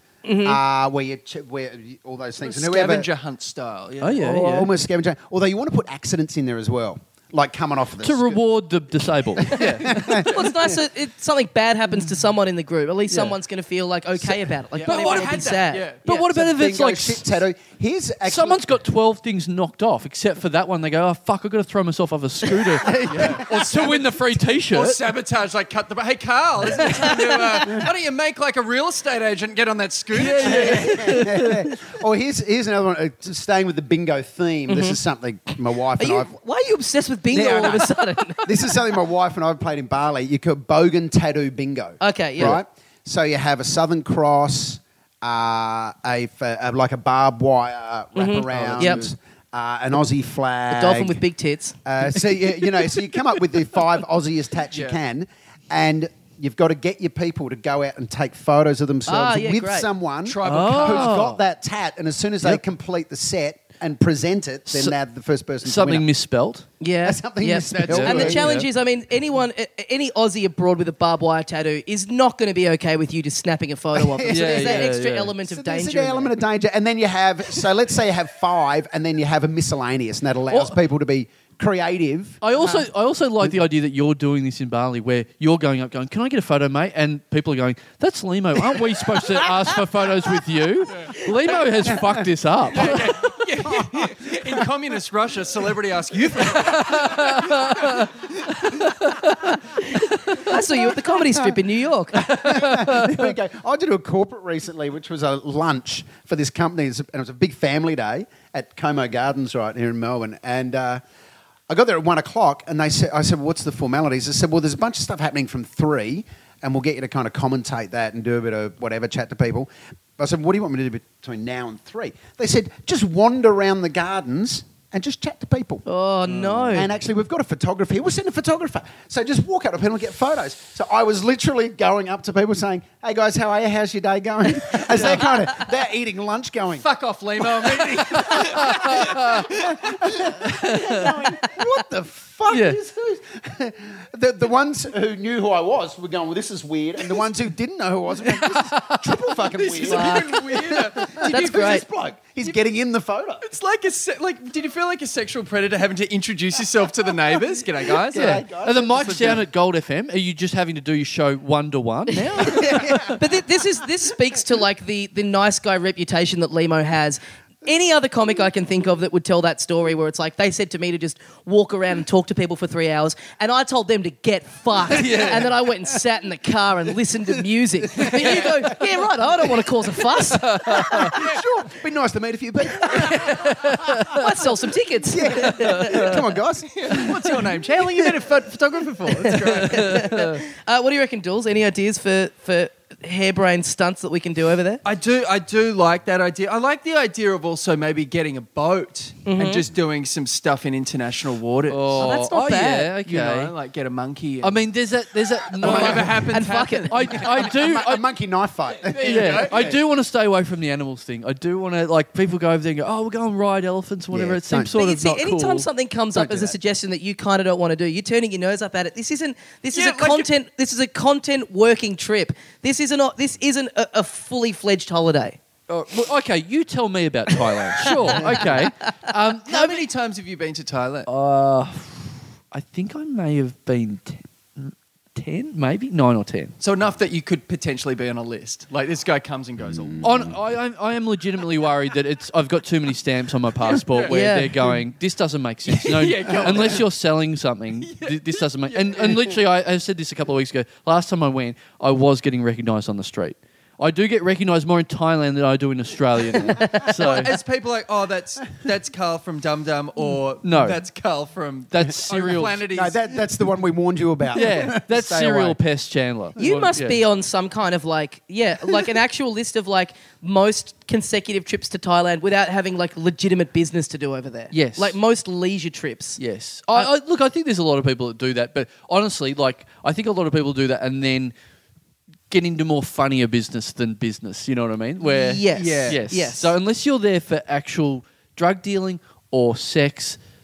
Uh, where you che- where you- all those things and whoever Scavenger hunt style. Yeah. Oh, yeah, or yeah. almost scavenger. Although you want to put accidents in there as well, like coming off the To sc- reward the disabled. yeah. Well, it's nice that it, something bad happens to someone in the group. At least someone's going to feel like okay about it. Like, But not everyone what will had be that, sad. yeah. But what about if it's bingo like shit s- tattoo. Here's actually, someone's got 12 things knocked off except for that one? They go, Oh, fuck, I've got to throw myself off a scooter or to win the free t Or shirt. sabotage, like cut the. Hey, Carl, isn't it time to, uh, why don't you make like a real estate agent and get on that scooter? Oh, here's here's another one. Uh, just staying with the bingo theme. This is something my wife Are and you, I've. why are you obsessed with bingo Yeah, I all of know. a sudden? This is something my wife and I've played in Bali. You call bogan tattoo bingo. Okay, yeah. Right. So you have a southern cross, uh, a, f- uh like a barbed wire wrap Oh, around, Mm-hmm. Yep. uh, an Aussie flag, Dolphin with big tits. Uh, so you, you know, so you come up with the five Aussiest hats you Yeah. can, and you've got to get your people to go out and take photos of Ah, themselves yeah, with great. someone Tribal who's Oh. got that tat, and as soon as they Yep. complete the set and present it, then So- they're the first person. to Something win it. misspelled. Yeah. something yeah. misspelled. And the Yeah. challenge is, I mean, anyone, a- a- any Aussie abroad with a barbed wire tattoo is not going to be okay with you just snapping a photo of them. so Yeah, there's that yeah, extra yeah. element of So danger. there's an in there. element of danger, and then you have. So let's say you have five, and then you have a miscellaneous, and that allows Well- people to be creative. I Uh-huh. also I also like the idea that you're doing this in Bali, where you're going up, going, "Can I get a photo, mate?" And people are going, "That's Limo. Aren't we supposed to ask for photos with you?" Limo has fucked this up. In communist Russia, celebrity asks you for I saw you at the comedy strip in New York. There you go. I did a corporate recently, which was a lunch for this company, It's a- and it was a big family day at Como Gardens right here in Melbourne. And uh, I got there at one o'clock, and they said, "I said, what's the formalities?" They said, "Well, there's a bunch of stuff happening from three, and we'll get you to kind of commentate that and do a bit of whatever, chat to people." I said, "What do you want me to do between now and three? They said, "Just wander around the gardens." And just chat to people. Oh, no. And actually, we've got a photographer here. We'll send a photographer. So just walk up to people and get photos. So I was literally going up to people saying, "Hey guys, how are you? How's your day going?" As they're kind of they're eating lunch, going, fuck off, Limo. "What the fuck Yeah. is this?" the, the ones who knew who I was were going, well, this is weird. And the ones who didn't know who I was were going, this is triple fucking weird. even weirder. Did That's you, Who's this great. bloke? He's getting in the photo. it's like a se- like. Did you feel like a sexual predator having to introduce yourself to the neighbours? G'day, guys. Yeah. guys. Are the mics down at Gold FM? Are you just having to do your show one to one now? But thi- this is this speaks to like the the nice guy reputation that Limo has. Any other comic I can think of that would tell that story where it's like they said to me to just walk around and talk to people for three hours, and I told them to get fucked, and then I went and sat in the car and listened to music. But you go, yeah, right, I don't want to cause a fuss. Sure, be nice to meet a few people. I'd sell some tickets. Come on, guys. What's your name, Chad? How long you been a pho- photographer for? That's great. Uh, what do you reckon, Jules? Any ideas for for harebrained stunts that we can do over there? I do, I do like that idea. I like the idea of also maybe getting a boat and just doing some stuff in international waters. that's not bad. Yeah, okay. Oh, You know, like get a monkey. And, I mean, there's that. There's that. No, whatever I, happens, and fuck it. I do. A I, monkey knife fight. yeah, I do want to stay away from the animals thing. I do want to like people go over there and go, oh, we'll go and ride elephants, or whatever. Yeah, it seems But sort you of see, not anytime cool. something comes up do as a that. suggestion that you kind of don't want to do, you're turning your nose up at it. This isn't. This Yeah, is a like content. this is a content working trip. This isn't. A, this isn't a, a fully fledged holiday. Oh, well, okay, you tell me about Thailand. sure, okay. Um, How many times have you been to Thailand? uh, I think I may have been ten, 10 maybe nine or ten. So enough that you could potentially be on a list. Like this guy comes and goes. all On, I, I'm- I am legitimately worried that it's I've got too many stamps on my passport where Yeah. they're going. This doesn't make sense. No, Yeah, go on. unless you're selling something, th- this doesn't make. And, and literally, I, I said this a couple of weeks ago. Last time I went, I was getting recognised on the street. I do get recognised more in Thailand than I do in Australia. Now. So As people like, oh, that's that's Carl from Dum Dum, or No. that's Carl from That's cereal. Planet No, that, that's the one we warned you about. yeah, that's Stay serial away. pest Chandler. You Well, must yeah. be on some kind of like yeah, like an actual list of like most consecutive trips to Thailand without having like legitimate business to do over there. Yes. like most leisure trips. Yes. I, I, look, I think there's a lot of people that do that, but honestly, like, I think a lot of people do that and then get into more funnier business than business. You know what I mean? Where Yes. Yeah. yes, Yes. So unless you're there for actual drug dealing or sex,